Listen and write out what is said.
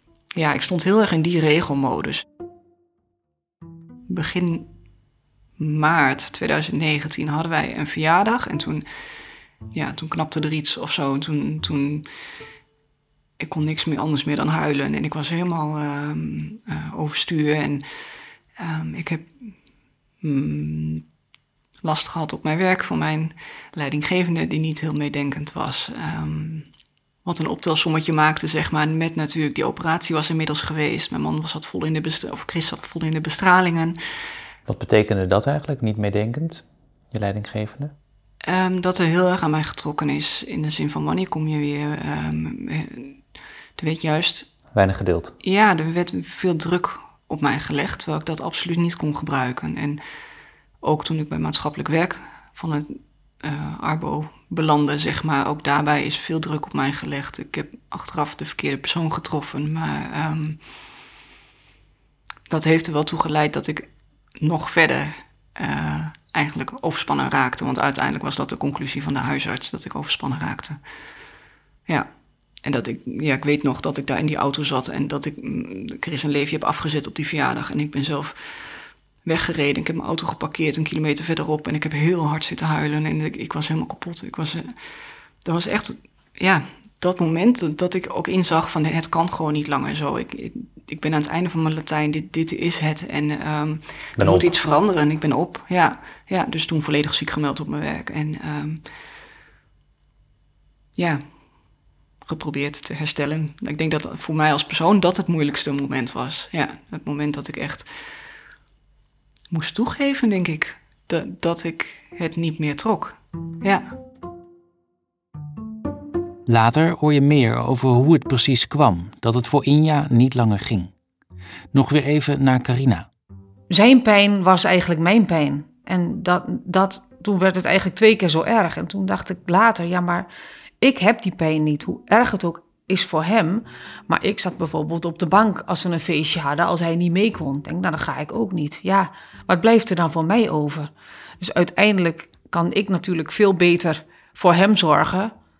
ja, ik stond heel erg in die regelmodus. Begin maart 2019 hadden wij een verjaardag. En toen, ja, toen knapte er iets of zo. Toen, toen, ik kon niks meer anders meer dan huilen. En ik was helemaal uh, uh, overstuur. En Um, ik heb mm, last gehad op mijn werk van mijn leidinggevende, die niet heel meedenkend was. Um, wat een optelsommetje maakte, zeg maar. Met natuurlijk, die operatie was inmiddels geweest. Mijn man was zat vol in de, of Chris zat vol in de bestralingen. Wat betekende dat eigenlijk, niet meedenkend, je leidinggevende? Um, dat er heel erg aan mij getrokken is. In de zin van wanneer kom je weer. Um, er werd juist. Weinig gedeeld. Ja, er werd veel druk op mij gelegd, terwijl ik dat absoluut niet kon gebruiken. En ook toen ik bij maatschappelijk werk van het uh, Arbo belandde, zeg maar, ook daarbij is veel druk op mij gelegd. Ik heb achteraf de verkeerde persoon getroffen, maar um, dat heeft er wel toe geleid dat ik nog verder uh, eigenlijk overspannen raakte. Want uiteindelijk was dat de conclusie van de huisarts, dat ik overspannen raakte. Ja. En dat ik, ja, ik weet nog dat ik daar in die auto zat en dat ik mm, Chris een leefje heb afgezet op die verjaardag. En ik ben zelf weggereden. Ik heb mijn auto geparkeerd een kilometer verderop en ik heb heel hard zitten huilen en ik, ik was helemaal kapot. Ik was, uh, dat was echt, ja, dat moment dat, dat, ik ook inzag van het kan gewoon niet langer zo. Ik, ik, ik ben aan het einde van mijn Latijn, dit, dit is het en um, er moet iets veranderen en ik ben op. Ja, ja, dus toen volledig ziek gemeld op mijn werk. En um, ja, geprobeerd te herstellen. Ik denk dat voor mij als persoon dat het moeilijkste moment was. Ja, het moment dat ik echt moest toegeven, denk ik, dat, dat ik het niet meer trok. Ja. Later hoor je meer over hoe het precies kwam dat het voor Inja niet langer ging. Nog weer even naar Carina. Zijn pijn was eigenlijk mijn pijn. En dat, dat, toen werd het eigenlijk twee keer zo erg. En toen dacht ik later, ja, maar ik heb die pijn niet, hoe erg het ook is voor hem. Maar ik zat bijvoorbeeld op de bank als ze een feestje hadden, als hij niet mee kon. Denk, nou, dan ga ik ook niet. Ja, wat blijft er dan voor mij over? Dus uiteindelijk kan ik natuurlijk veel beter voor hem zorgen,